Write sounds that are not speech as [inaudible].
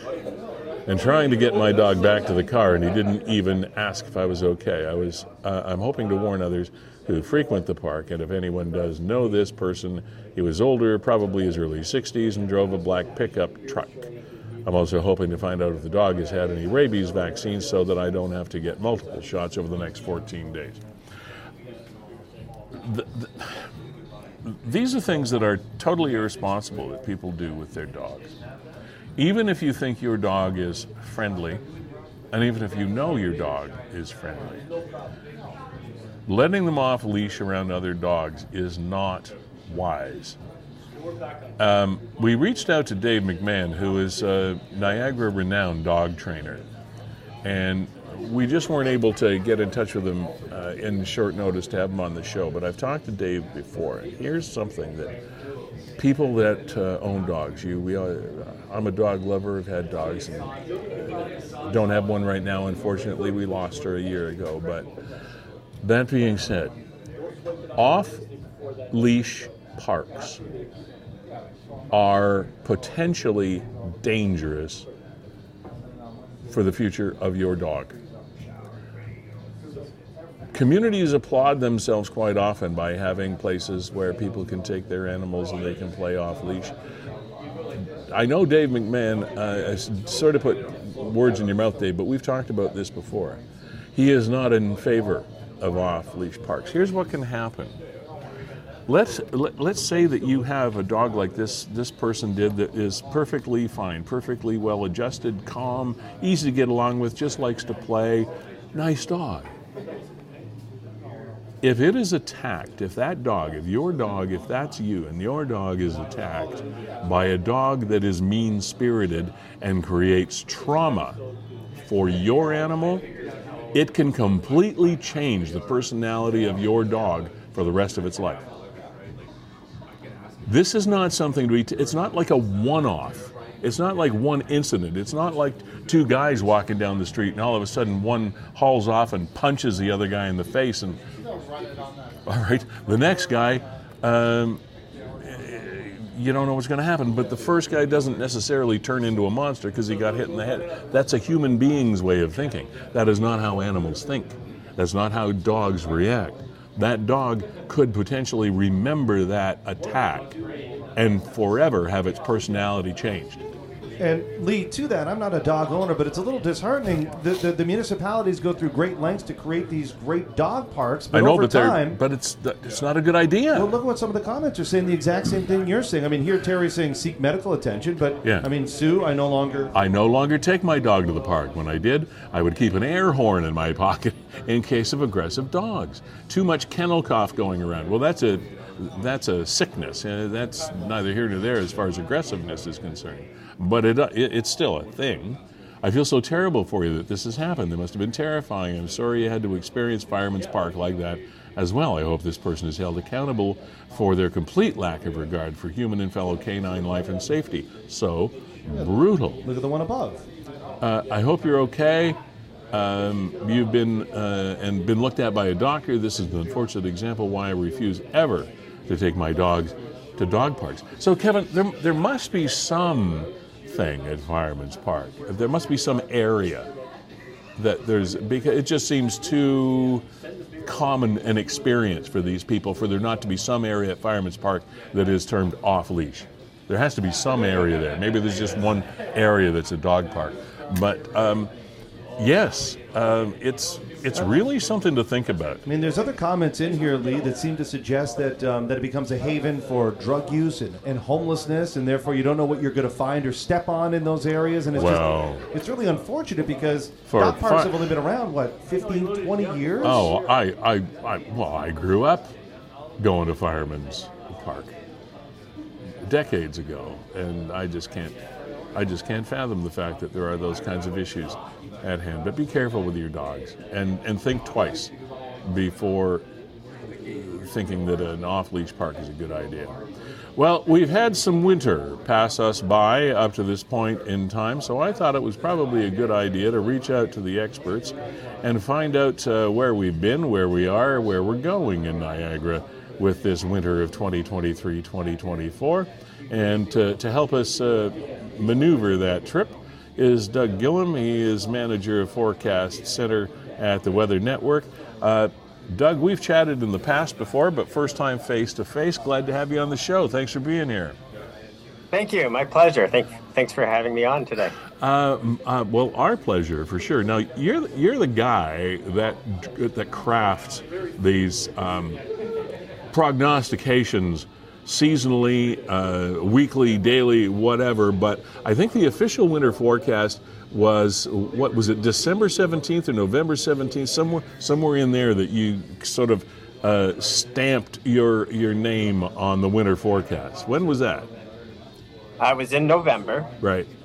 and trying to get my dog back to the car, and he didn't even ask if I was okay. I was. Uh, I'm hoping to warn others who frequent the park. And if anyone does know this person, he was older, probably his early 60s, and drove a black pickup truck. I'm also hoping to find out if the dog has had any rabies vaccines so that I don't have to get multiple shots over the next 14 days. The, the, these are things that are totally irresponsible that people do with their dogs. Even if you think your dog is friendly, and even if you know your dog is friendly, letting them off leash around other dogs is not wise. Um, we reached out to Dave McMahon, who is a Niagara renowned dog trainer, and we just weren't able to get in touch with him uh, in short notice to have him on the show. But I've talked to Dave before, and here's something that people that uh, own dogs, you, we, uh, I'm a dog lover. I've had dogs, and don't have one right now. Unfortunately, we lost her a year ago, but that being said, off leash parks are potentially dangerous for the future of your dog. Communities applaud themselves quite often by having places where people can take their animals and they can play off leash. I know Dave McMahon uh, sort of put words in your mouth, Dave, but we've talked about this before. He is not in favor of off-leash parks. Here's what can happen. Let's let, let's say that you have a dog like this this person did that is perfectly fine, perfectly well adjusted, calm, easy to get along with, just likes to play, nice dog. if it is attacked, if that dog, if your dog, if that's you, and your dog is attacked by a dog that is mean spirited and creates trauma for your animal, it can completely change the personality of your dog for the rest of its life. This is not something to be, t- it's not like a one off. It's not like one incident. It's not like two guys walking down the street and all of a sudden one hauls off and punches the other guy in the face and all right. The next guy, um, you don't know what's going to happen, but the first guy doesn't necessarily turn into a monster because he got hit in the head. That's a human being's way of thinking. That is not how animals think. That's not how dogs react. That dog could potentially remember that attack and forever have its personality changed. And Lee, to that, I'm not a dog owner, but it's a little disheartening. The, the, the municipalities go through great lengths to create these great dog parks, but I know, over but time, but it's it's not a good idea. Well, look at what some of the comments are saying. The exact same thing you're saying. I mean, here Terry's saying seek medical attention, but yeah. I mean, Sue, I no longer. I no longer take my dog to the park. When I did, I would keep an air horn in my [laughs] pocket in case of aggressive dogs. Too much kennel cough going around. Well, that's a that's a sickness. and that's neither here nor there as far as aggressiveness is concerned but it, it, it's still a thing. I feel so terrible for you that this has happened. It must have been terrifying. I'm sorry you had to experience Fireman's Park like that as well. I hope this person is held accountable for their complete lack of regard for human and fellow canine life and safety. So brutal. Look at the one above. Uh, I hope you're okay. Um, you've been uh, and been looked at by a doctor. This is an unfortunate example why I refuse ever to take my dogs to dog parks. So, Kevin, there, there must be some thing at Fireman's Park. There must be some area that there's because it just seems too common an experience for these people for there not to be some area at Fireman's Park that is termed off leash. There has to be some area there. Maybe there's just one area that's a dog park, but um, yes, um, it's it's really something to think about. I mean, there's other comments in here, Lee, that seem to suggest that um, that it becomes a haven for drug use and, and homelessness, and therefore you don't know what you're going to find or step on in those areas. And it's well, just, it's really unfortunate because dog parks have only been around what 15, 20 years. Oh, I, I, I, well, I grew up going to Fireman's Park decades ago, and I just can't I just can't fathom the fact that there are those kinds of issues at hand. But be careful with your dogs and, and think twice before thinking that an off leash park is a good idea. Well, we've had some winter pass us by up to this point in time, so I thought it was probably a good idea to reach out to the experts and find out uh, where we've been, where we are, where we're going in Niagara with this winter of 2023 2024. And to, to help us uh, maneuver that trip is Doug Gillham. He is manager of Forecast Center at the Weather Network. Uh, Doug, we've chatted in the past before, but first time face to face. Glad to have you on the show. Thanks for being here. Thank you. My pleasure. Thanks, thanks for having me on today. Uh, uh, well, our pleasure for sure. Now, you're the, you're the guy that that crafts these um, prognostications seasonally, uh, weekly, daily, whatever. But I think the official winter forecast was what was it, December 17th or November 17th, somewhere somewhere in there that you sort of uh, stamped your your name on the winter forecast. When was that? I was in November. Right.